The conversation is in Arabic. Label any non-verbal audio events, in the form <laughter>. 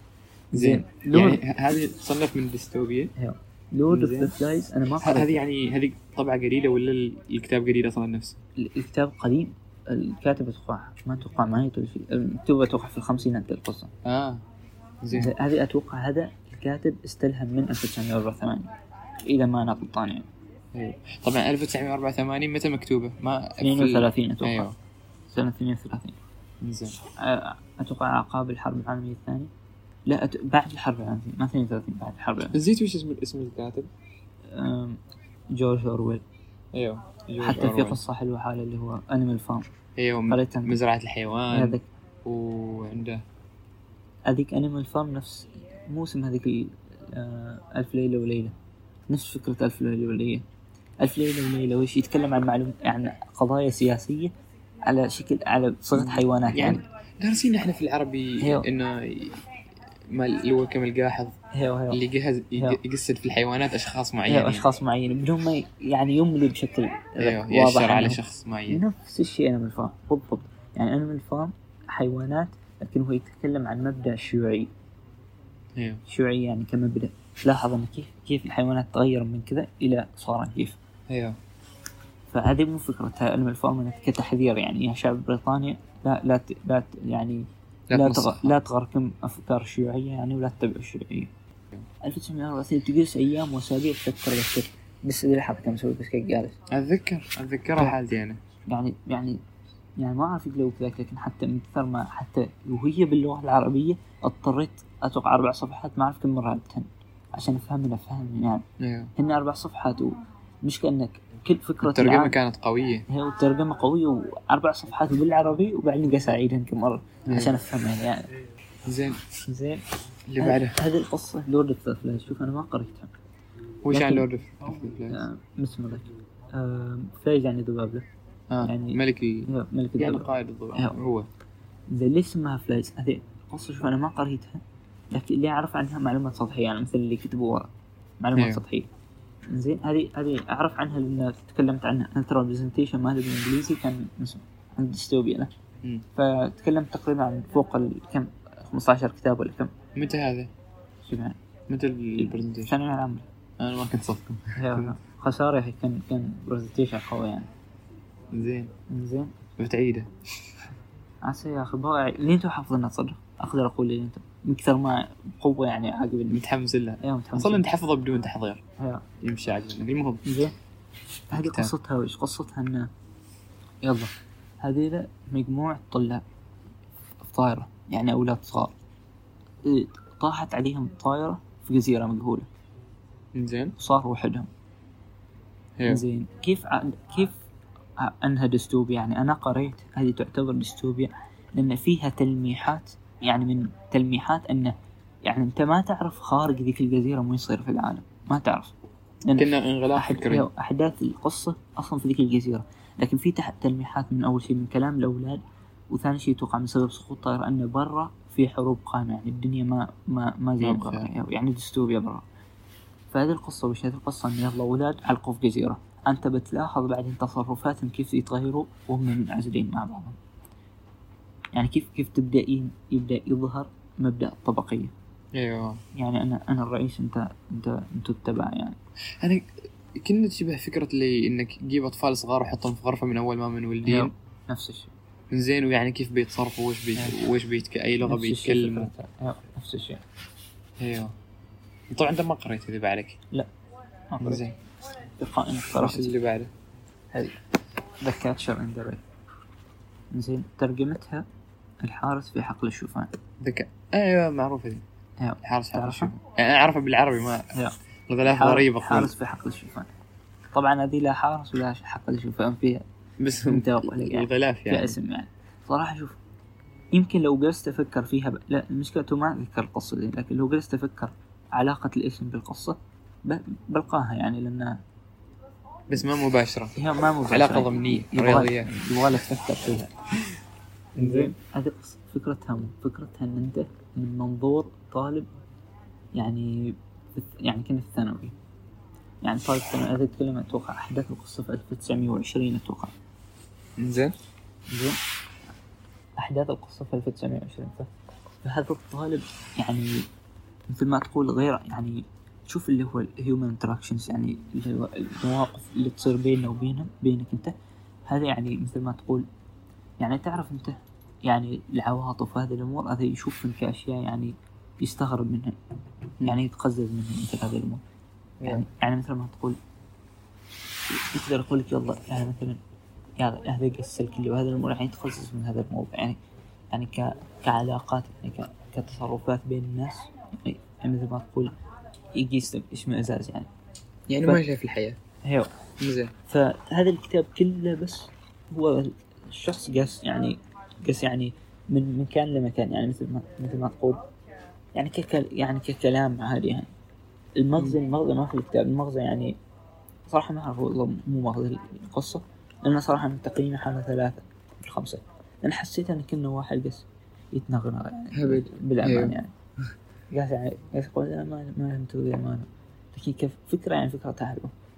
زين لو- يعني ه- هذه تصنف من الديستوبيا لورد اوف زين. ذا فلايز انا ما ه- هذه قريت يعني هذه طبعه قليله ولا ال- الكتاب قليل اصلا نفسه؟ الكتاب قديم الكاتب اتوقع ما اتوقع ما يطول فيه المكتوبة اتوقع في الخمسينات القصة اه زين آه. زين هذه اتوقع هذا الكاتب استلهم من 1984 اذا ما انا غلطان يعني طيب. طبعا 1984 متى مكتوبه؟ ما في- 32 اتوقع ايوه سنة 32 زين أ- اتوقع اعقاب الحرب العالمية الثانية لا أت... بعد الحرب العالمية ما 32 بعد الحرب العالمية نسيت وش اسم اسم الكاتب؟ أم، جورج اورويل ايوه جورج حتى في أورويل. قصة حلوة حالة اللي هو انيمال فارم ايوه م- قريتها مزرعه الحيوان هذاك وعنده هذيك انيمال فارم نفس موسم هذيك ال- آه، الف ليلة وليلة نفس فكرة الف ليلة وليلة الف ليلة وليلة وش يتكلم عن معلوم عن قضايا سياسية على شكل على صيغة حيوانات يعني يعني دارسين احنا في العربي ايوه. انه ي- ما اللي هو كم القاحظ هيو هيو اللي جهز ايوه. يق- يقصد في الحيوانات اشخاص معينين يعني اشخاص معينين بدون ما ي- يعني يملي بشكل ايوه واضح يأشر على عنهم. شخص معين نفس الشيء انا من الفارم بالضبط يعني انا من الفارم حيوانات لكن هو يتكلم عن مبدا شيوعي ايوه شيوعي يعني كمبدا لاحظ ان كيف كيف الحيوانات تغير من كذا الى صار كيف ايوه فهذه مو فكرتها علم الفارم كتحذير يعني يا شعب بريطانيا لا لا ت- لا ت- يعني لا لا, تنصح. تغ... لا تغركم افكار شيوعيه يعني ولا تتبع الشيوعيه 1934 تجلس ايام واسابيع تفكر بالشكل بس هذه الحركه مسوي بس كيك جالس اتذكر اتذكرها طيب. حالتي انا يعني يعني يعني ما اعرف لو كذاك لكن حتى من كثر ما حتى وهي باللغه العربيه اضطريت اتوقع اربع صفحات ما اعرف كم مره عدتهن عشان افهمها افهم يعني ايوه هن اربع صفحات ومش كانك كل فكره الترجمه العام- كانت قويه هي الترجمه قويه واربع صفحات بالعربي وبعدين قاعد اعيدهن كم مره مم. عشان افهمها يعني زين زين اللي بعده هذه القصه لورد اوف ذا فلاش شوف انا ما قريتها وش عن لكن- لورد اوف- اوف ذا بلايز؟ آه، اسمه ذاك آه، فلاش يعني ذبابله آه، يعني- ملك ال- هي ملك يعني الذبابله قائد الضباب ايوه. هو زي ليش سماها فلايز؟ هذه قصة شوف أنا ما قريتها لكن اللي أعرف عنها معلومات سطحية يعني مثل اللي كتبوا ورا معلومات أيوه. سطحية زين هذه هذه أعرف عنها لأن تكلمت عنها أنا ترى البرزنتيشن مالي بالإنجليزي كان اسمه عن الديستوبيا له مم. فتكلمت تقريبا عن فوق ال- كم 15 كتاب ولا كم متى هذا؟ شوف يعني متى البرزنتيشن؟ ثانوي العام انا ما كنت صفكم أيوه. خسارة يا أخي كان كان برزنتيشن قوي يعني زين زين بتعيده عسى يا أخي بقى- لين تو حافظنا تصدق أقدر أقول لين تو من كثر ما قوة يعني عاقب متحمس له ايوه متحمس اصلا انت حفظه بدون تحضير ايوه يمشي عقلك المهم زين هذه كتاب. قصتها وش قصتها انه يلا هذيلا مجموعة طلاب في طائرة يعني أولاد صغار إيه، طاحت عليهم طائرة في جزيرة مجهولة زين وصار وحدهم ايوه زين كيف ع- كيف ع- انها ديستوبيا يعني انا قريت هذه تعتبر ديستوبيا لان فيها تلميحات يعني من تلميحات انه يعني انت ما تعرف خارج ذيك الجزيرة ما يصير في العالم ما تعرف لأن كنا انغلاق أحد- فكري أيوة، احداث القصه اصلا في ذيك الجزيره لكن في تحت تلميحات من اول شيء من كلام الاولاد وثاني شيء توقع من سبب سقوط طائرة انه برا في حروب قائمه يعني الدنيا ما ما ما زي ما برا بخير. أيوة، يعني ديستوبيا برا فهذه القصه وش هذه القصه ان يلا اولاد علقوا في جزيره انت بتلاحظ بعدين تصرفاتهم كيف يتغيروا وهم منعزلين مع بعضهم يعني كيف كيف تبدا ي- يبدا يظهر مبدا الطبقيه ايوه يعني انا انا الرئيس انت انت انتوا التبع يعني انا كنا تشبه فكره لي انك تجيب اطفال صغار وحطهم في غرفه من اول ما منولدين أيوة، نفس الشيء زين ويعني كيف بيتصرفوا وش بي... أيوة. وش بيتك... اي لغه نفس الشيء بيتكلموا فكرتها. أيوة، نفس الشيء ايوه طبعا ده ما قريت اذا عليك ما قريت. زين لقائنا ايش اقترحت اللي بعده؟ ذا كاتشر ان ذا ري زين ترجمتها الحارس في حقل الشوفان ذكاء ايوه معروفه دي يا. الحارس حارس نعم. تعرفها؟ شوف. يعني انا اعرفها بالعربي ما يا. غلاف حار- غريبه حارس في حقل الشوفان طبعا هذه لا حارس ولا حقل شوفان فيها بس متوقع يعني. الغلاف فيها <laughs> يعني اسم يعني صراحه شوف يمكن لو جلست افكر فيها ب... لا مشكلته ما ذكر القصه دي لكن لو جلست افكر علاقه الاسم بالقصه ب... بلقاها يعني لان بس ما مباشره هي ما مباشره علاقه ضمنيه رياضيه يبغى لك تفكر فيها زين هذه قصة- فكرتها فكرتها ان انت من منظور طالب يعني يعني كنا في الثانوي يعني طالب ثانوي هذا يتكلم اتوقع احداث القصه في 1920 اتوقع زين زين احداث القصه في 1920 ف- فهذا الطالب يعني مثل ما تقول غير يعني تشوف اللي هو الهيومن انتراكشنز يعني اللي هو المواقف اللي تصير بيننا وبينهم بينك انت هذا يعني مثل ما تقول يعني تعرف انت يعني العواطف وهذه الامور هذا يشوفهم كاشياء يعني يستغرب منها يعني يتقزز منها مثل هذه الامور يعني يعني مثل ما تقول يقدر يقول لك يلا يعني مثلا يلا هذا قص الكل وهذا الامور يعني يتخصص من هذا الموضوع يعني يعني ك... كعلاقات يعني ك... كتصرفات بين الناس يعني مثل ما تقول يقيس لك اشمئزاز يعني يعني ما شايف الحياه هيو زين فهذا الكتاب كله بس هو الشخص قاس يعني قاس يعني من مكان لمكان يعني مثل ما مثل ما تقول يعني ككل يعني ككلام عادي يعني المغزى المغزى ما في الكتاب المغزى يعني صراحة ما أعرف والله مو مغزى القصة لأن صراحة من تقييمي حوالي ثلاثة من خمسة لأن حسيت أن كنا واحد قس يتنغنغ يعني هبل. بالأمان أيوه. يعني قاس يعني قاس يقول لا ما ما لهم توذي ما أنا. لكن كفكرة يعني فكرة حلوة